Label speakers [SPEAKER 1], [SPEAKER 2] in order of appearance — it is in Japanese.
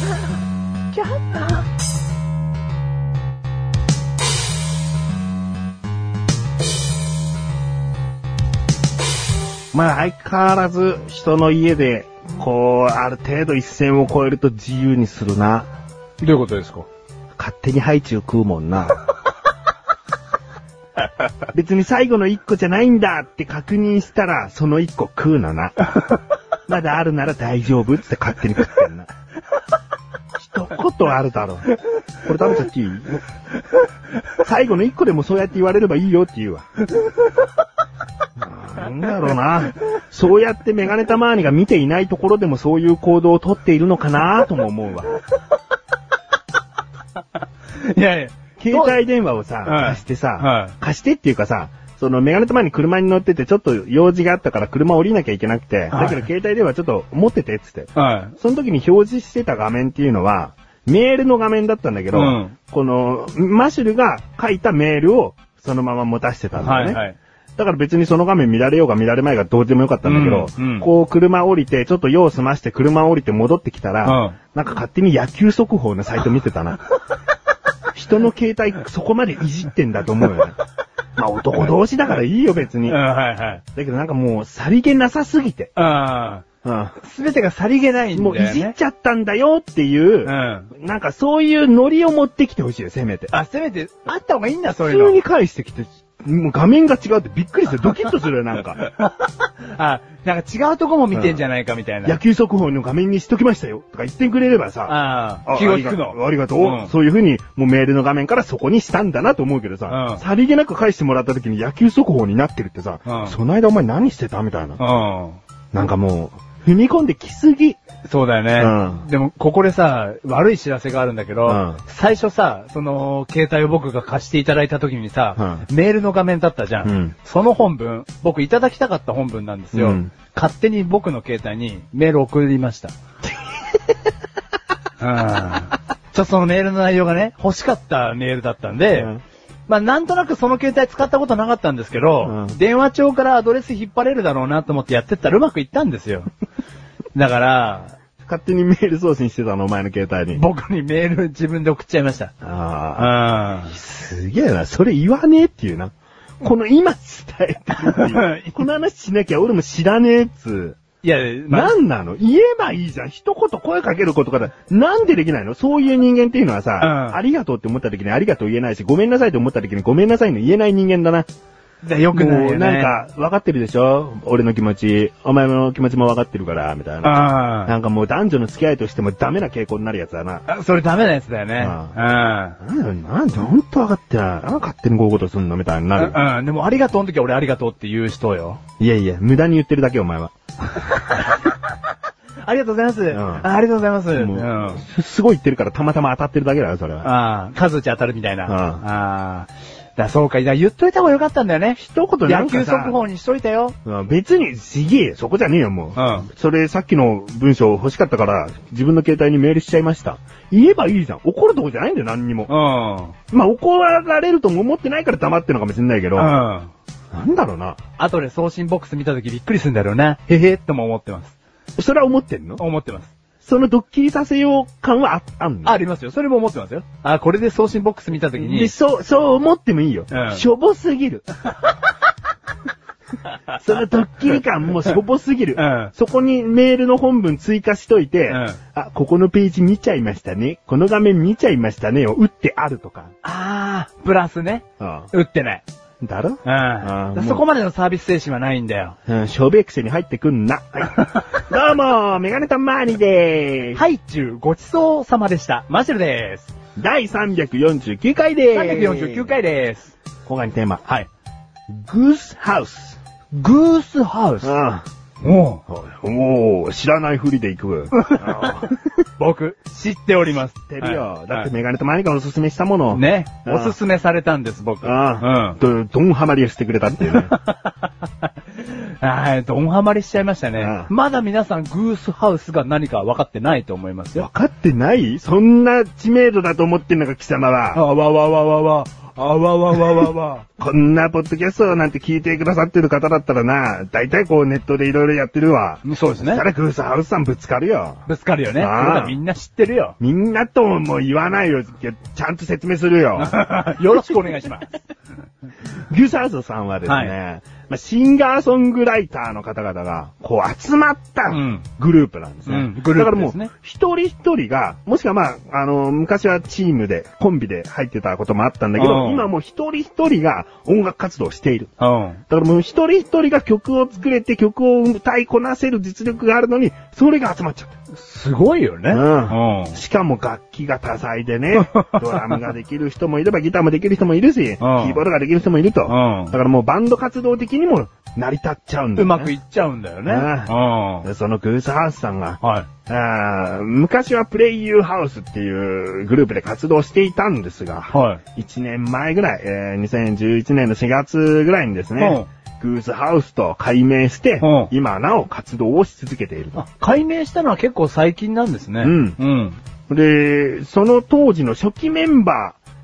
[SPEAKER 1] まあ相変わらず人の家で、こう、ある程度一線を越えると自由にするな。
[SPEAKER 2] どういうことですか
[SPEAKER 1] 勝手にハイチュウ食うもんな。 別に最後の一個じゃないんだって確認したら、その一個食うなな。まだあるなら大丈夫って勝手に食ってんな。一言あるだろう。これ食べちゃっていい最後の一個でもそうやって言われればいいよって言うわ。なんだろうな。そうやってメガネたまーにが見ていないところでもそういう行動をとっているのかなとも思うわ。
[SPEAKER 2] いやいや。
[SPEAKER 1] 携帯電話をさ、
[SPEAKER 2] はい
[SPEAKER 1] 貸してさ、
[SPEAKER 2] はい
[SPEAKER 1] 貸してっていうかさ、そのメガネたまに車に乗っててちょっと用事があったから車降りなきゃいけなくて、
[SPEAKER 2] はい
[SPEAKER 1] だけど携帯電話ちょっと持っててっつって。
[SPEAKER 2] は
[SPEAKER 1] その時に表示してた画面っていうのは、メールの画面だったんだけど、
[SPEAKER 2] うん
[SPEAKER 1] この、マシュルが書いたメールをそのまま持たしてた
[SPEAKER 2] い。
[SPEAKER 1] んだ
[SPEAKER 2] は
[SPEAKER 1] よね。
[SPEAKER 2] いはい。
[SPEAKER 1] だから別にその画面乱れようが乱れまいがどうでもよかったんだけど、
[SPEAKER 2] うんうん
[SPEAKER 1] こう車降りて、ちょっと用済まして車降りて戻ってきたら、
[SPEAKER 2] うん
[SPEAKER 1] なんか勝手に野球速報のサイト見てた な。人の携帯そこまでいじってんだと思うよね。まあ男同士だからいいよ別
[SPEAKER 2] う
[SPEAKER 1] に。
[SPEAKER 2] ん、
[SPEAKER 1] だ
[SPEAKER 2] はいはい。
[SPEAKER 1] けどなんかもうさりげなさすぎて。
[SPEAKER 2] あ
[SPEAKER 1] うん
[SPEAKER 2] あ。すべてがさりげないんだ
[SPEAKER 1] も
[SPEAKER 2] よ
[SPEAKER 1] う
[SPEAKER 2] ね。
[SPEAKER 1] いじっちゃったんだよっていう、
[SPEAKER 2] うん。
[SPEAKER 1] なんかそういうノリを持ってきてほしいよ、せめて。
[SPEAKER 2] あ、せめて、あった方がいいんだ、そう
[SPEAKER 1] 普
[SPEAKER 2] いうの。
[SPEAKER 1] 通に返してきて、もう画面が違うってびっくりする。ドキッとするよ、なん か。
[SPEAKER 2] あ、なんか違うとこも見てんじゃないかみたいな。
[SPEAKER 1] 野球速報の画面にしときましたよとか言ってくれればさ、
[SPEAKER 2] あ
[SPEAKER 1] あ
[SPEAKER 2] あ、気を引く
[SPEAKER 1] ありが
[SPEAKER 2] の。
[SPEAKER 1] とう。ありがとう
[SPEAKER 2] うん
[SPEAKER 1] そういうふうに、もうメールの画面からそこにしたんだなと思うけどさ、
[SPEAKER 2] うん
[SPEAKER 1] さりげなく返してもらった時に野球速報になってるってさ、
[SPEAKER 2] うん
[SPEAKER 1] その間お前何してたみたいな。
[SPEAKER 2] う
[SPEAKER 1] なんかもう、踏み込んできすぎ。
[SPEAKER 2] ん。そうだよね。
[SPEAKER 1] う
[SPEAKER 2] でも、ここでさ、悪い知らせがあるんだけど、
[SPEAKER 1] うん
[SPEAKER 2] 最初さ、その、携帯を僕が貸していただいた時にさ、メールの画面だったじゃん,、
[SPEAKER 1] うん
[SPEAKER 2] その本文、僕いただきたかった本文なんですよ。
[SPEAKER 1] うん
[SPEAKER 2] 勝手に僕の携帯にメール送り ました。うん。ちょっとそのメールの内容がね、欲しかったメールだったんで、
[SPEAKER 1] うん
[SPEAKER 2] まあなんとなくその携帯使ったことなかったんですけど、
[SPEAKER 1] うん
[SPEAKER 2] 電話帳からアドレス引っ張れるだろうなと思ってやってったらうまくいったんですよ。だから、
[SPEAKER 1] 勝手にメール送信してたの、お前の携帯に。
[SPEAKER 2] 僕にメール自分で送っちゃいました。う
[SPEAKER 1] ああ、
[SPEAKER 2] ん。
[SPEAKER 1] すげえな。それ言わねえっていうな。この今伝えてるってい うこの話しなきゃ俺も知らねえっつう。
[SPEAKER 2] いや、まあ
[SPEAKER 1] なんなの言えばいいじゃん。一言声かけることから、なんでできないのそういう人間っていうのはさ、
[SPEAKER 2] うん
[SPEAKER 1] ありがとうって思った時にありがとう言えないし、ごめんなさいと思った時にごめんなさいの言えない人間だな。
[SPEAKER 2] だよくないよ
[SPEAKER 1] も
[SPEAKER 2] ね。
[SPEAKER 1] うなんか、分かってるでしょ俺の気持ち。お前の気持ちも分かってるから、みたいな。
[SPEAKER 2] あ
[SPEAKER 1] なんかもう男女の付き合いとしてもダメな傾向になるやつだな。
[SPEAKER 2] あ。それダメなやつだよね。
[SPEAKER 1] う
[SPEAKER 2] うん。
[SPEAKER 1] なんだよ、なんでほんと分かってない。なんか勝手にこういうことすんのみたいになる。
[SPEAKER 2] うん、でもありがとうの時は俺ありがとうって言う人よ。
[SPEAKER 1] いやいや、無駄に言ってるだけ、お前は。
[SPEAKER 2] ありがとうございます。
[SPEAKER 1] ん
[SPEAKER 2] あありがとうございます。
[SPEAKER 1] も
[SPEAKER 2] うん。あ
[SPEAKER 1] うすすごい言ってるから、たまたま当たってるだけだよ、それは。
[SPEAKER 2] あ、数打ち当たるみたいな。
[SPEAKER 1] うん
[SPEAKER 2] ああ。だそうか、だ言っといた方がよかったんだよね。
[SPEAKER 1] 一言な
[SPEAKER 2] 野
[SPEAKER 1] んか
[SPEAKER 2] 球
[SPEAKER 1] さ
[SPEAKER 2] 速報にしといたよ。
[SPEAKER 1] うん別に、すげえよ、そこじゃねえよ、もう。
[SPEAKER 2] うん
[SPEAKER 1] それ、さっきの文章欲しかったから、自分の携帯にメールしちゃいました。言えばいいじゃん。怒るとこじゃないんだよ、何にも。
[SPEAKER 2] うん。
[SPEAKER 1] まあ、怒られるとも思ってないから黙ってるのかもしれないけど、
[SPEAKER 2] うん。
[SPEAKER 1] なんだろうな。
[SPEAKER 2] 後で送信ボックス見た時びっくりするんだろうな。へへっても思ってます。
[SPEAKER 1] それは思ってんの
[SPEAKER 2] 思ってます。
[SPEAKER 1] そのドッキリさせよう感はああんの
[SPEAKER 2] ありますよ。それも思ってますよ。あ、これで送信ボックス見た時に。
[SPEAKER 1] で、そう、そう思ってもいいよ。
[SPEAKER 2] うん
[SPEAKER 1] しょぼすぎ る。そのドッキリ感もしょぼすぎる。
[SPEAKER 2] うん
[SPEAKER 1] そこにメールの本文追加しといて、
[SPEAKER 2] うん
[SPEAKER 1] あ、ここのページ見ちゃいましたね。この画面見ちゃいましたねを打ってあるとか。
[SPEAKER 2] ああ、プラスね。
[SPEAKER 1] あ
[SPEAKER 2] 打ってない。
[SPEAKER 1] だろ
[SPEAKER 2] うん。
[SPEAKER 1] あーも
[SPEAKER 2] だ
[SPEAKER 1] う
[SPEAKER 2] そこまでのサービス精神はないんだよ。
[SPEAKER 1] うん、しょべくせに入ってくんな。 はい、どうも、メガネたまーにでーす。
[SPEAKER 2] ハイチュウごちそうさまでした。マシュルです。
[SPEAKER 1] 第349回でーす。
[SPEAKER 2] 349。回です。
[SPEAKER 1] 今回のテーマ、
[SPEAKER 2] はい。
[SPEAKER 1] グースハウス。
[SPEAKER 2] グースハウス。
[SPEAKER 1] あ
[SPEAKER 2] お
[SPEAKER 1] あおお知らないふりでい く。ああ
[SPEAKER 2] 僕、知っております。知っ
[SPEAKER 1] 知ってるよ。だってメガネとマリカのおすすめしたもの。。
[SPEAKER 2] ね、
[SPEAKER 1] うん
[SPEAKER 2] おすすめされたんです、僕。
[SPEAKER 1] ああ、
[SPEAKER 2] うん。
[SPEAKER 1] ど、どんハマりをしてくれたっていうね。
[SPEAKER 2] はい、ドンハマりしちゃいましたね。
[SPEAKER 1] うん
[SPEAKER 2] まだ皆さん、グースハウスが何か分かってないと思います
[SPEAKER 1] 分
[SPEAKER 2] よ。
[SPEAKER 1] かってないそんな知名度だと思ってんのか、貴様
[SPEAKER 2] あ
[SPEAKER 1] は。
[SPEAKER 2] わわわわわ。あわわわわわ。
[SPEAKER 1] こんなポッドキャストなんて聞いてくださってる方だったらな、大体こうネットでいろいろやってるわ。
[SPEAKER 2] そうです
[SPEAKER 1] そし
[SPEAKER 2] ね
[SPEAKER 1] た。らグースハウスさんぶつかるよ。
[SPEAKER 2] ぶつかるよね。
[SPEAKER 1] あー
[SPEAKER 2] そうだみんな知って るよ。
[SPEAKER 1] みんなとももう言わないよ。ちゃんと説明する よ。
[SPEAKER 2] よろしくお願いします。
[SPEAKER 1] グースハウスさんはですね、
[SPEAKER 2] はい
[SPEAKER 1] まあ、シンガーソングライターの方々が、こう集まった
[SPEAKER 2] うん
[SPEAKER 1] グループなんですね。
[SPEAKER 2] うんグル
[SPEAKER 1] だ
[SPEAKER 2] ープです
[SPEAKER 1] からも
[SPEAKER 2] ね
[SPEAKER 1] う、一人一人が、もしくはまあ、あの、昔はチームで、コンビで入ってたこともあったんだけど、
[SPEAKER 2] うん
[SPEAKER 1] 今もう一人一人が音楽活動をしている。
[SPEAKER 2] うん。
[SPEAKER 1] だからもう一人一人が曲を作れて曲を歌いこなせる実力があるのに、それが集まっちゃった。
[SPEAKER 2] すごいよね。
[SPEAKER 1] うん
[SPEAKER 2] うん。
[SPEAKER 1] しかも楽器が多彩で ね、ドラムができる人もいればギターもできる人もいるし、キーボードができる人もいると。
[SPEAKER 2] うん
[SPEAKER 1] だからもうバンド活動的にも成り立っちゃうんだよ、
[SPEAKER 2] う
[SPEAKER 1] ね。
[SPEAKER 2] まくいっちゃうんだよね。
[SPEAKER 1] う
[SPEAKER 2] う
[SPEAKER 1] そのグースハウスさんが
[SPEAKER 2] ん。、はい。
[SPEAKER 1] あー昔はプレイユーハウスっていうグループで活動していたんですが、
[SPEAKER 2] はい。
[SPEAKER 1] 1年前ぐらい、えー2011年の4月ぐらいにですね、グースハウスと改名して
[SPEAKER 2] うん、
[SPEAKER 1] 今なお活動をし続けていると
[SPEAKER 2] あ、解明したのは結構最近なんですね。
[SPEAKER 1] うん
[SPEAKER 2] うん。
[SPEAKER 1] で、その当時の初期メンバ